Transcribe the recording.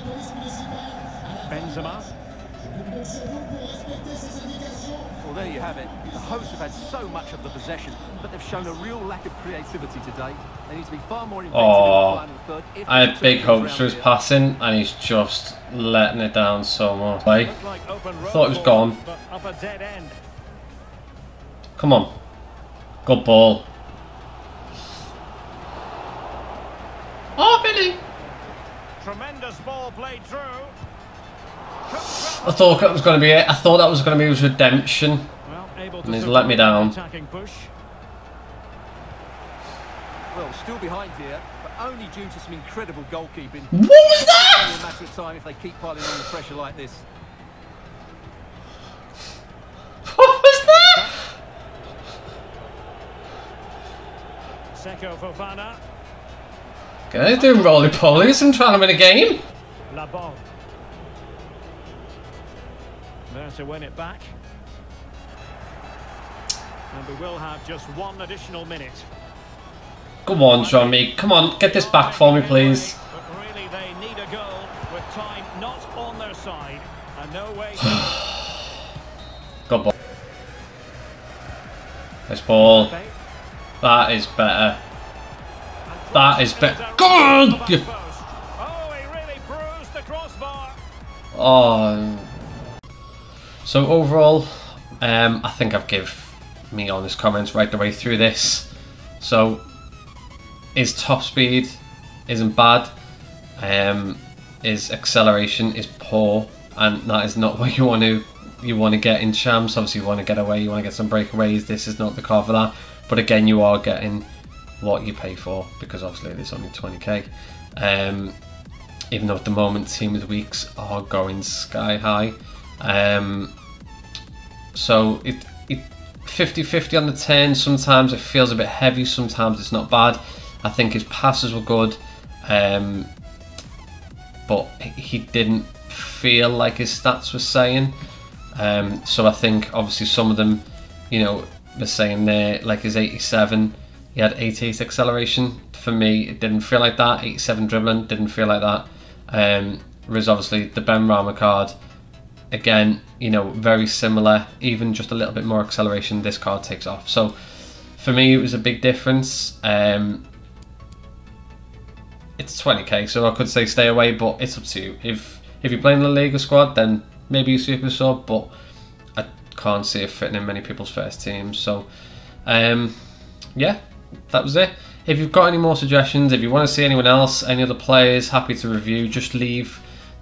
Benzema. Well, there you have it. The hosts have had so much of the possession, but they've shown a real lack of creativity today. They need to be far more inventive Oh, in the oh, final third. if I they're had big hopes for his around passing, and he's just letting it down so much. Like, like open thought it was gone. But up a dead end. come on. Good ball. Oh, Billy! Tremendous ball played through. I thought that was going to be it. I thought that was going to be his redemption. Well, able to And he's let me down. push. Well, still behind here, but only due to some incredible goalkeeping. What was that? It's only a matter of time if they keep piling on the pressure like this. What was that? Seko Fofana. Guys doing roly polies and trying to win a game. Labon. There to win it back. And we will have just one additional minute. Come on, Johnny. Come on, get this back for me, please. But really, they need a goal with time not on their side and no way to Good ball. Nice ball. That is better. That is better. Go on, you- Oh. Oh. So overall, um, I think I've give me honest comments right the way through this. So his top speed isn't bad. Um, his acceleration is poor, and that is not what you want to you want to get in champs. Obviously, you want to get away, you want to get some breakaways. This is not the car for that. But again, you are getting what you pay for because obviously it is only 20k. Um, even though at the moment team of the weeks are going sky high. Um, so it, it 50-50 on the turn. Sometimes it feels a bit heavy. Sometimes it's not bad. I think his passes were good, um, but he didn't feel like his stats were saying. Um, so I think obviously some of them, you know, were saying there like his 87. He had 88 acceleration. For me, it didn't feel like that. 87 dribbling didn't feel like that. Um, whereas obviously the Benrahma card, again, you know, very similar. Even just a little bit more acceleration, this card takes off. So for me, it was a big difference. Um, it's 20k, so I could say stay away, but it's up to you. If if you're playing the Liga squad, then maybe you super sub, but can't see it fitting in many people's first teams. So, um, yeah, that was it. If you've got any more suggestions, if you want to see anyone else, any other players, happy to review, just leave